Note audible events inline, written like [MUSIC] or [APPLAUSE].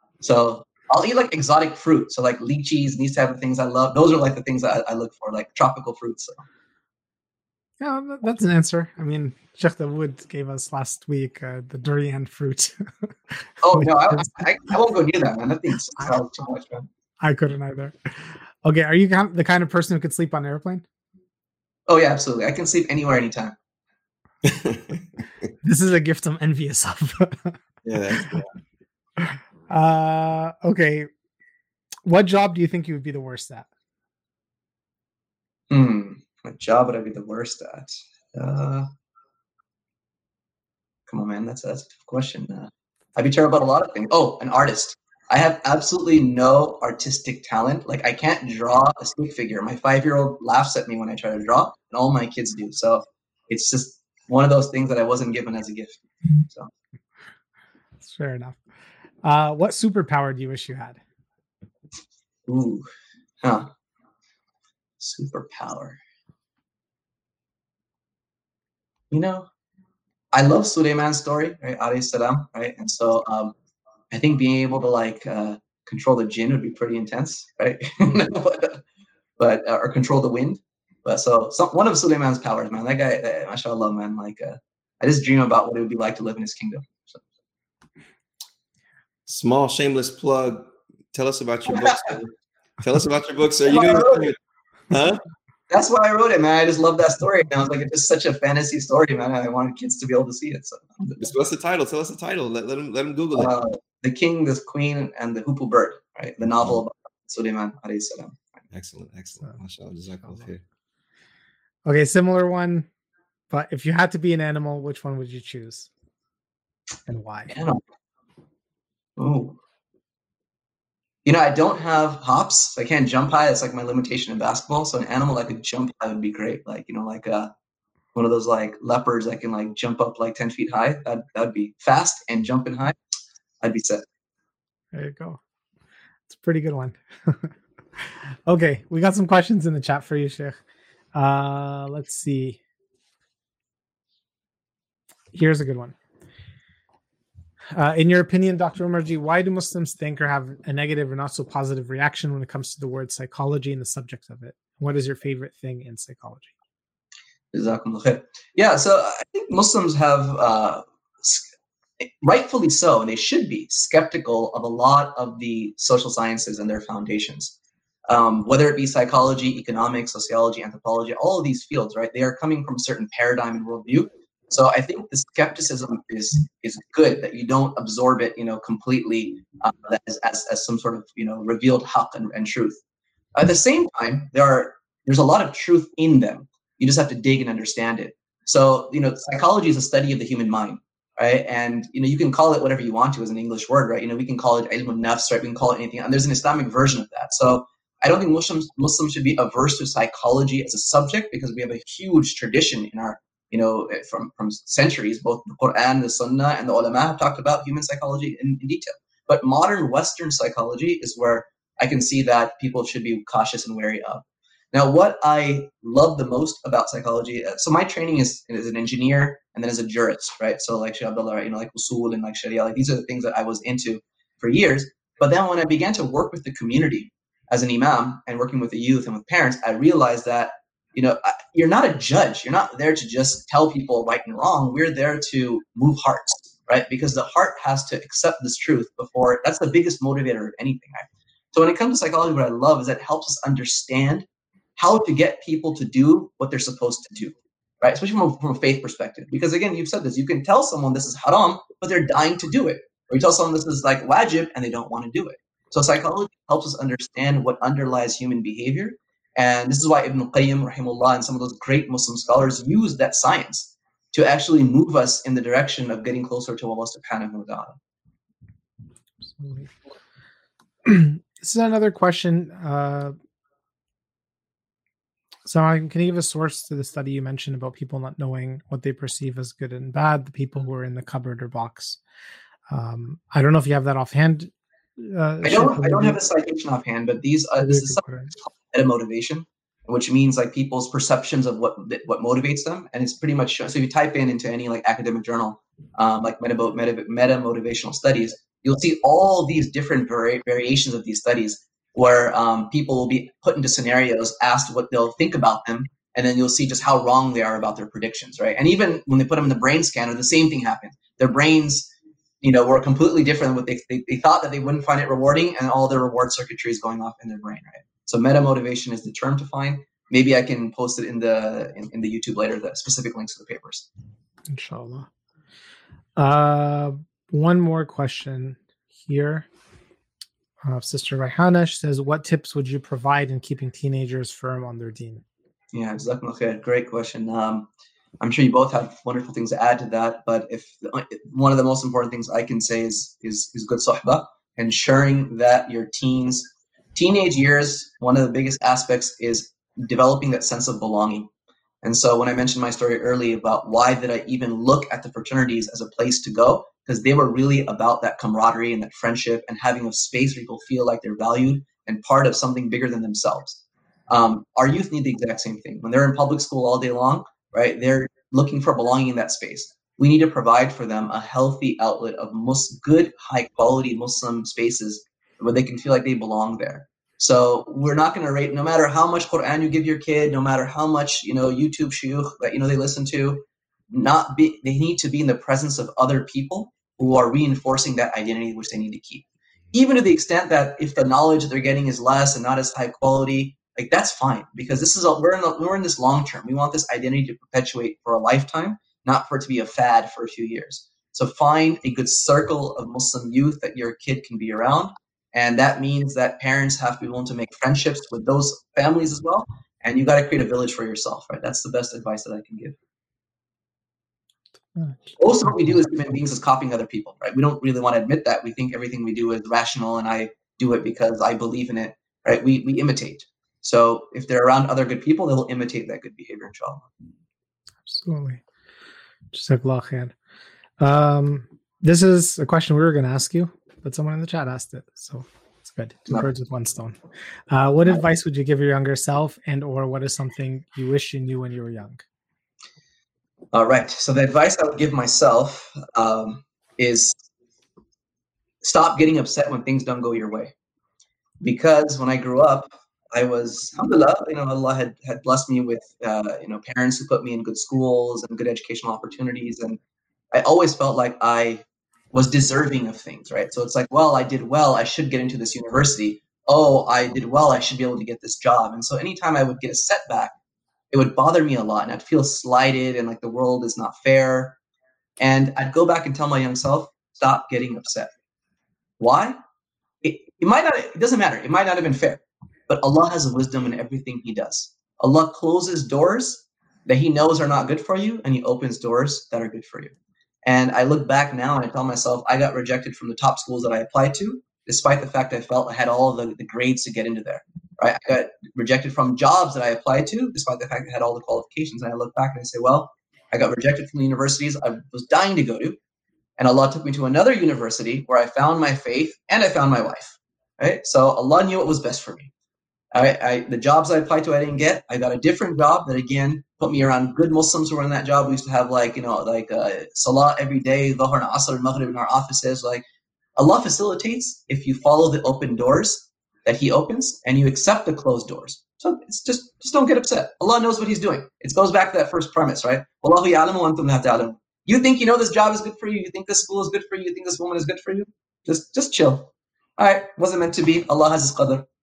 so I'll eat like exotic fruit, so like lychees and these type of things. I love those are like the things that I, I look for, like tropical fruits. So. Yeah, that's an answer. I mean, Sheikh Wood gave us last week uh, the durian fruit. oh [LAUGHS] no, I, I, I, won't go near that, man. That thing's [LAUGHS] too much, man. I couldn't either. Okay, are you the kind of person who could sleep on an airplane? Oh yeah, absolutely. I can sleep anywhere, anytime. [LAUGHS] [LAUGHS] this is a gift I'm envious of. yeah, yeah. [LAUGHS] Uh, okay. What job do you think you would be the worst at? Hmm. What job would I be the worst at? Uh, come on, man. That's that's a tough question. Uh, I'd be terrible at a lot of things. Oh, an artist. I have absolutely no artistic talent. Like I can't draw a stick figure. My five year old laughs at me when I try to draw, and all my kids do. So it's just one of those things that I wasn't given as a gift. So fair enough. Uh, what superpower do you wish you had? Ooh, huh? Superpower. You know, I love Suleiman's story, right? Alayhi salam, right? And so um, I think being able to like uh, control the jinn would be pretty intense, right? [LAUGHS] but, but uh, or control the wind. But so some, one of Suleiman's powers, man, that guy, that, mashallah, man, like uh, I just dream about what it would be like to live in his kingdom. So. Small shameless plug. Tell us about your books. [LAUGHS] Tell us about your books. Are you doing? Huh? That's why I wrote it, man. I just love that story. And I was like, it's just such a fantasy story, man. I wanted kids to be able to see it. So, what's the title? Tell us the title. Let, let them let them Google it. Uh, the King, the Queen, and the Hoopoe Bird. Right, the novel about Suleiman alayhi salam. Excellent, excellent. MashaAllah. Okay, similar one. But if you had to be an animal, which one would you choose? And why? Animal. Oh. You know, I don't have hops. So I can't jump high. That's like my limitation in basketball. So an animal that could jump high would be great. Like, you know, like uh one of those like leopards that can like jump up like 10 feet high. That that'd be fast and jumping high. I'd be set. There you go. It's a pretty good one. [LAUGHS] okay, we got some questions in the chat for you, Sheikh. Uh let's see. Here's a good one. Uh, in your opinion, Dr. Umarji, why do Muslims think or have a negative or not so positive reaction when it comes to the word psychology and the subject of it? What is your favorite thing in psychology? Yeah, so I think Muslims have, uh, rightfully so, and they should be skeptical of a lot of the social sciences and their foundations. Um, whether it be psychology, economics, sociology, anthropology, all of these fields, right? They are coming from certain paradigm and worldview so I think the skepticism is is good that you don't absorb it, you know, completely uh, as, as, as some sort of you know revealed haq and, and truth. At the same time, there are there's a lot of truth in them. You just have to dig and understand it. So you know, psychology is a study of the human mind, right? And you know, you can call it whatever you want to as an English word, right? You know, we can call it ilm nafs, right? We can call it anything. And there's an Islamic version of that. So I don't think Muslims Muslims should be averse to psychology as a subject because we have a huge tradition in our you know, eh, from, from centuries, both the Quran, the Sunnah, and the ulama have talked about human psychology in, in detail. But modern Western psychology is where I can see that people should be cautious and wary of. Now, what I love the most about psychology, eh, so my training is as an engineer and then as a jurist, right? So like Sheikh Abdullah, you know, like usul and like Sharia, like these are the things that I was into for years. But then when I began to work with the community as an imam and working with the youth and with parents, I realized that you know you're not a judge. You're not there to just tell people right and wrong. We're there to move hearts right? Because the heart has to accept this truth before that's the biggest motivator of anything right? So when it comes to psychology what i love is that it helps us understand how to get people to do what they're supposed to do right? Especially from a, from a faith perspective. Because again you've said this you can tell someone this is haram but they're dying to do it. Or you tell someone this is like wajib and they don't want to do it. So psychology helps us understand what underlies human behavior. And this is why Ibn Qayyim, rahimullah, and some of those great Muslim scholars use that science to actually move us in the direction of getting closer to Allah subhanahu wa ta'ala. [CLEARS THROAT] this is another question. Uh, so, I can you give a source to the study you mentioned about people not knowing what they perceive as good and bad, the people who are in the cupboard or box? Um, I don't know if you have that offhand. Uh, I don't. I don't have a citation offhand, but these. Uh, this is something meta motivation, which means like people's perceptions of what what motivates them, and it's pretty much so. If you type in into any like academic journal, um, like meta, meta meta motivational studies, you'll see all these different vari- variations of these studies where um, people will be put into scenarios, asked what they'll think about them, and then you'll see just how wrong they are about their predictions, right? And even when they put them in the brain scanner, the same thing happened. Their brains, you know, were completely different than what they, they, they thought that they wouldn't find it rewarding, and all their reward circuitry is going off in their brain, right? So meta motivation is the term to find. Maybe I can post it in the in, in the YouTube later, the specific links to the papers. Inshallah. Uh, one more question here. Uh, Sister Raihana says, "What tips would you provide in keeping teenagers firm on their deen?" Yeah, Great question. Um, I'm sure you both have wonderful things to add to that, but if one of the most important things I can say is is, is good sohbah, ensuring that your teens, teenage years, one of the biggest aspects is developing that sense of belonging. And so when I mentioned my story early about why did I even look at the fraternities as a place to go, because they were really about that camaraderie and that friendship and having a space where people feel like they're valued and part of something bigger than themselves. Um, our youth need the exact same thing. When they're in public school all day long, right, they're looking for belonging in that space. We need to provide for them a healthy outlet of most good, high quality Muslim spaces where they can feel like they belong there. So we're not going to rate, no matter how much Quran you give your kid, no matter how much you know YouTube shuyukh that you know they listen to, not be they need to be in the presence of other people who are reinforcing that identity which they need to keep. Even to the extent that if the knowledge that they're getting is less and not as high quality, like that's fine because this is a, we're in the, we're in this long term. We want this identity to perpetuate for a lifetime, not for it to be a fad for a few years. So find a good circle of Muslim youth that your kid can be around, and that means that parents have to be willing to make friendships with those families as well. And you got to create a village for yourself, right? That's the best advice that I can give. Most of what we do as human beings is copying other people, right? We don't really want to admit that. We think everything we do is rational, and I do it because I believe in it, right? We we imitate. So if they're around other good people, they will imitate that good behavior, inshallah. Absolutely. Jazakallah khair. Um, this is a question we were going to ask you, but someone in the chat asked it. So it's good. Two birds with one stone. Uh, what advice would you give your younger self and or what is something you wish you knew when you were young? All right. So the advice I would give myself um, is stop getting upset when things don't go your way. Because when I grew up, I was, alhamdulillah, you know, Allah had, had blessed me with, uh, you know, parents who put me in good schools and good educational opportunities. And I always felt like I was deserving of things, right? So it's like, well, I did well, I should get into this university. Oh, I did well, I should be able to get this job. And so anytime I would get a setback, it would bother me a lot and I'd feel slighted and like the world is not fair. And I'd go back and tell my young self, stop getting upset. Why? It, it might not, it doesn't matter. It might not have been fair but Allah has wisdom in everything He does. Allah closes doors that He knows are not good for you, and He opens doors that are good for you. And I look back now and I tell myself, I got rejected from the top schools that I applied to, despite the fact I felt I had all the, the grades to get into there. Right? I got rejected from jobs that I applied to, despite the fact I had all the qualifications. And I look back and I say, well, I got rejected from the universities I was dying to go to. And Allah took me to another university where I found my faith and I found my wife. Right? So Allah knew what was best for me. I, I, the jobs I applied to, I didn't get. I got a different job that again put me around good Muslims who were in that job. We used to have like you know like uh, salah every day, Dhuhr and Asr and Maghrib in our offices. Like Allah facilitates if you follow the open doors that He opens and you accept the closed doors. So it's just just don't get upset. Allah knows what He's doing. It goes back to that first premise, right? You think you know this job is good for you. You think this school is good for you. You think this woman is good for you. Just just chill. All right, wasn't meant to be. Allah has His qadr.